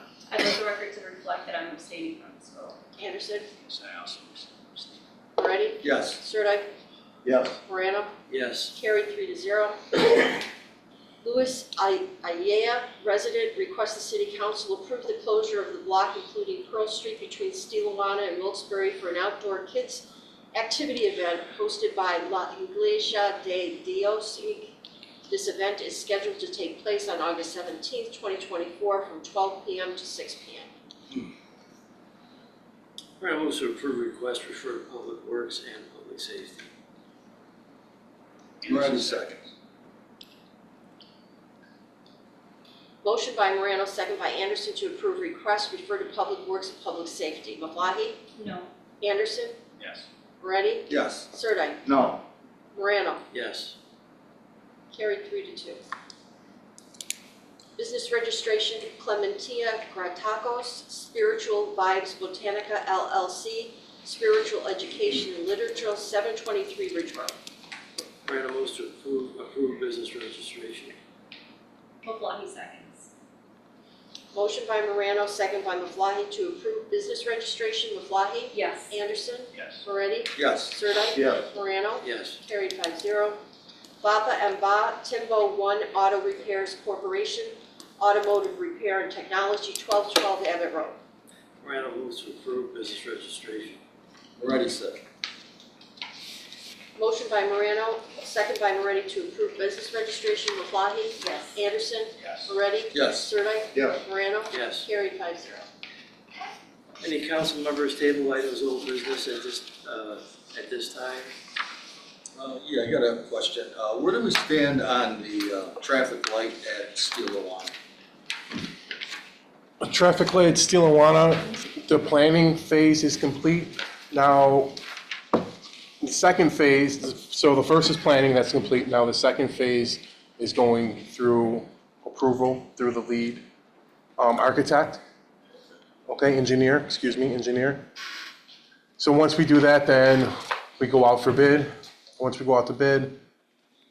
I want the record to reflect that I'm abstaining from this vote. Anderson? Yes, I also abstain. Moretti? Yes. Sirdike? Yes. Morano? Yes. Carried three to zero. Louis I- Ayea, resident, requests the city council approve the closure of the block including Pearl Street between Steelawana and Wilkes-Barre for an outdoor kids activity event hosted by La Iglesia de Dios. This event is scheduled to take place on August seventeenth, twenty twenty-four, from twelve PM to six PM. All right, moves to approve request refer to Public Works and Public Safety. Moretti seconds. Motion by Morano, second by Anderson to approve request, refer to Public Works and Public Safety. Maflahe? No. Anderson? Yes. Moretti? Yes. Sirdike? No. Morano, Yes. carried three to two. Business registration Clementia Gratacos, Spiritual Vibes Botanica LLC, Spiritual Education and Literature, 723 Ridge Road. Morano moves to approve, approve business registration. Maflahe seconds. Motion by Morano, second by Maflahe to approve business registration. Maflahe? Yes. Anderson? Yes. Moretti? Yes. Sirdike? Yes. Morano? Yes. Carried five zero. Baba and Ba Timbo One Auto Repairs Corporation, Automotive Repair and Technology, 1212 Abbott Road. Morano moves to approve business registration. Moretti seconds. Motion by Morano, second by Moretti to approve business registration. Maflahe? Yes. Anderson? Yes. Moretti? Yes. Sirdike? Yes. Morano? Yes. Carried five zero. Any council members table items old business at this, uh, at this time? Uh, yeah, I got a question. Uh, where do we stand on the, uh, traffic light at Steelawana? A traffic light at Steelawana, the planning phase is complete. Now, the second phase, so the first is planning, that's complete. Now the second phase is going through approval through the lead um, architect, okay, engineer, excuse me, engineer. So once we do that, then we go out for bid. Once we go out to bid,